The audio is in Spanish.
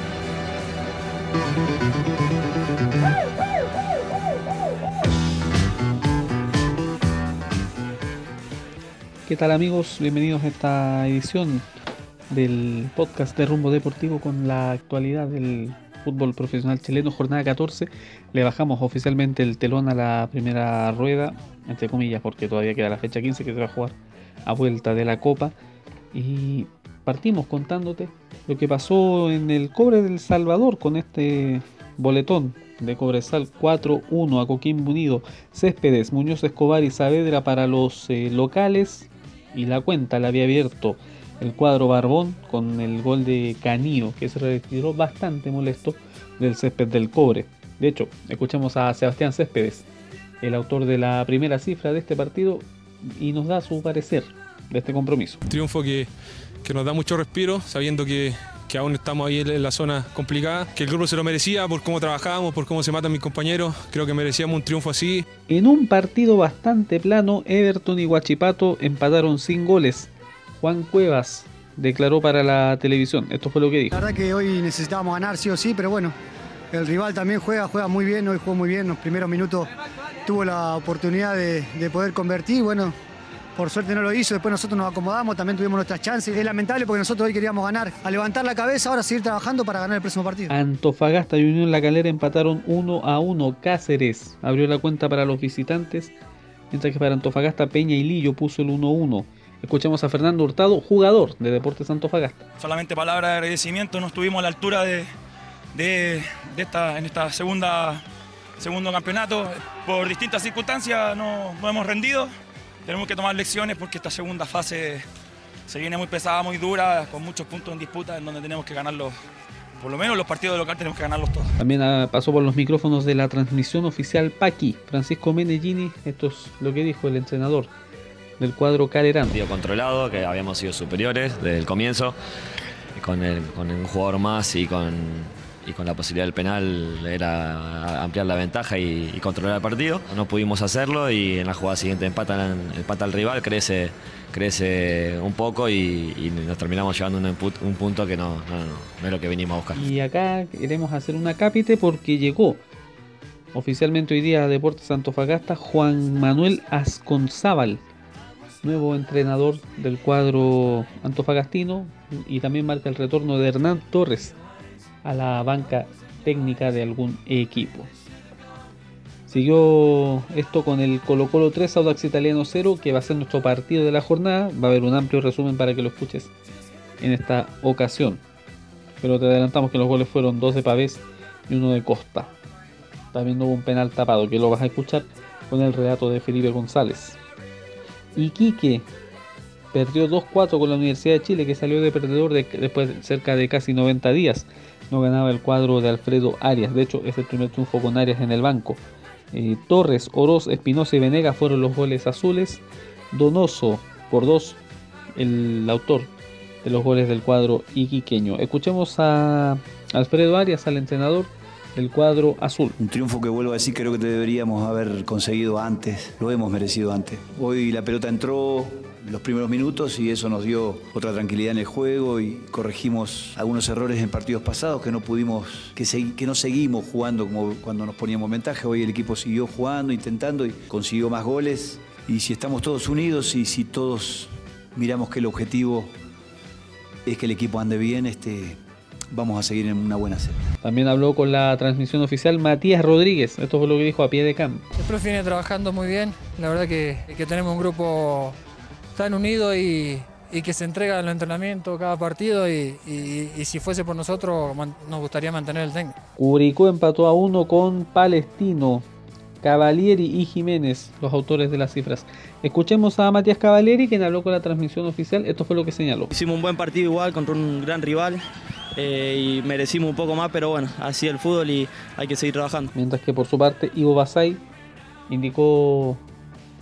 ¿Qué tal amigos? Bienvenidos a esta edición del podcast de Rumbo Deportivo con la actualidad del fútbol profesional chileno, jornada 14. Le bajamos oficialmente el telón a la primera rueda, entre comillas, porque todavía queda la fecha 15 que se va a jugar a vuelta de la Copa. Y partimos contándote lo que pasó en el Cobre del Salvador con este boletón de Cobresal 4-1 a Coquimbo Unido, Céspedes, Muñoz Escobar y Saavedra para los eh, locales, y la cuenta la había abierto el cuadro Barbón con el gol de Canío, que se retiró bastante molesto del césped del cobre. De hecho, escuchamos a Sebastián Céspedes, el autor de la primera cifra de este partido, y nos da su parecer de este compromiso. Triunfo que, que nos da mucho respiro, sabiendo que, que aún estamos ahí en la zona complicada, que el grupo se lo merecía por cómo trabajábamos, por cómo se matan mis compañeros, creo que merecíamos un triunfo así. En un partido bastante plano, Everton y Guachipato empataron sin goles. Juan Cuevas declaró para la televisión, esto fue lo que dijo. La verdad que hoy necesitábamos ganar sí o sí, pero bueno, el rival también juega, juega muy bien, hoy jugó muy bien, los primeros minutos tuvo la oportunidad de, de poder convertir, bueno, por suerte no lo hizo, después nosotros nos acomodamos, también tuvimos nuestras chances. Es lamentable porque nosotros hoy queríamos ganar, a levantar la cabeza, ahora seguir trabajando para ganar el próximo partido. Antofagasta y Unión La Calera empataron 1 a 1. Cáceres abrió la cuenta para los visitantes, mientras que para Antofagasta Peña y Lillo puso el 1-1. Escuchamos a Fernando Hurtado, jugador de Deportes Antofagasta. Solamente palabras de agradecimiento, no estuvimos a la altura de, de, de esta, en esta segunda segundo campeonato. Por distintas circunstancias no, no hemos rendido. Tenemos que tomar lecciones porque esta segunda fase se viene muy pesada, muy dura, con muchos puntos en disputa, en donde tenemos que ganarlos. Por lo menos los partidos de local tenemos que ganarlos todos. También ah, pasó por los micrófonos de la transmisión oficial Paqui, Francisco Menellini. Esto es lo que dijo el entrenador del cuadro Calerán. Partido controlado, que habíamos sido superiores desde el comienzo, con, el, con un jugador más y con, y con la posibilidad del penal era ampliar la ventaja y, controlar el partido. No pudimos hacerlo y en la jugada siguiente empatan, empata el rival, crece, crece un poco y, nos terminamos llevando un, un punto que no, no, no, no, es lo que vinimos a buscar. Y acá queremos hacer una cápite porque llegó oficialmente hoy día a Deportes Antofagasta Juan Manuel Asconzábal, nuevo entrenador del cuadro antofagastino y también marca el retorno de Hernán Torres a la banca técnica de algún equipo. Siguió esto con el Colo Colo 3, Audax Italiano 0, que va a ser nuestro partido de la jornada. Va a haber un amplio resumen para que lo escuches en esta ocasión. Pero te adelantamos que los goles fueron dos de Pavés y uno de Costa. También hubo un penal tapado que lo vas a escuchar con el relato de Felipe González. Iquique perdió 2-4 con la Universidad de Chile que salió de perdedor de, después de cerca de casi 90 días no ganaba el cuadro de Alfredo Arias. De hecho, es el primer triunfo con Arias en el banco. Eh, Torres, Oroz, Espinosa y Venega fueron los goles azules. Donoso por dos, el autor de los goles del cuadro iquiqueño. Escuchemos a Alfredo Arias, al entrenador del cuadro azul. Un triunfo que vuelvo a decir, creo que deberíamos haber conseguido antes, lo hemos merecido antes. Hoy la pelota entró, los primeros minutos y eso nos dio otra tranquilidad en el juego y corregimos algunos errores en partidos pasados que no pudimos, que, que no seguimos jugando como cuando nos poníamos ventaja. Hoy el equipo siguió jugando, intentando y consiguió más goles. Y si estamos todos unidos y si todos miramos que el objetivo es que el equipo ande bien, este, vamos a seguir en una buena serie. También habló con la transmisión oficial Matías Rodríguez. Esto fue lo que dijo a pie de campo. El profe viene trabajando muy bien. La verdad que, que tenemos un grupo tan unido y, y, que se entrega en los entrenamientos cada partido y, y, y, si fuese por nosotros nos gustaría mantener el técnico. Curicó empató a uno con Palestino. Cavalieri y Jiménez, los autores de las cifras. Escuchemos a Matías Cavalieri, quien habló con la transmisión oficial. Esto fue lo que señaló. Hicimos un buen partido igual contra un gran rival. Eh, y merecimos un poco más, pero bueno, así el fútbol y hay que seguir trabajando. Mientras que por su parte Ivo Basay indicó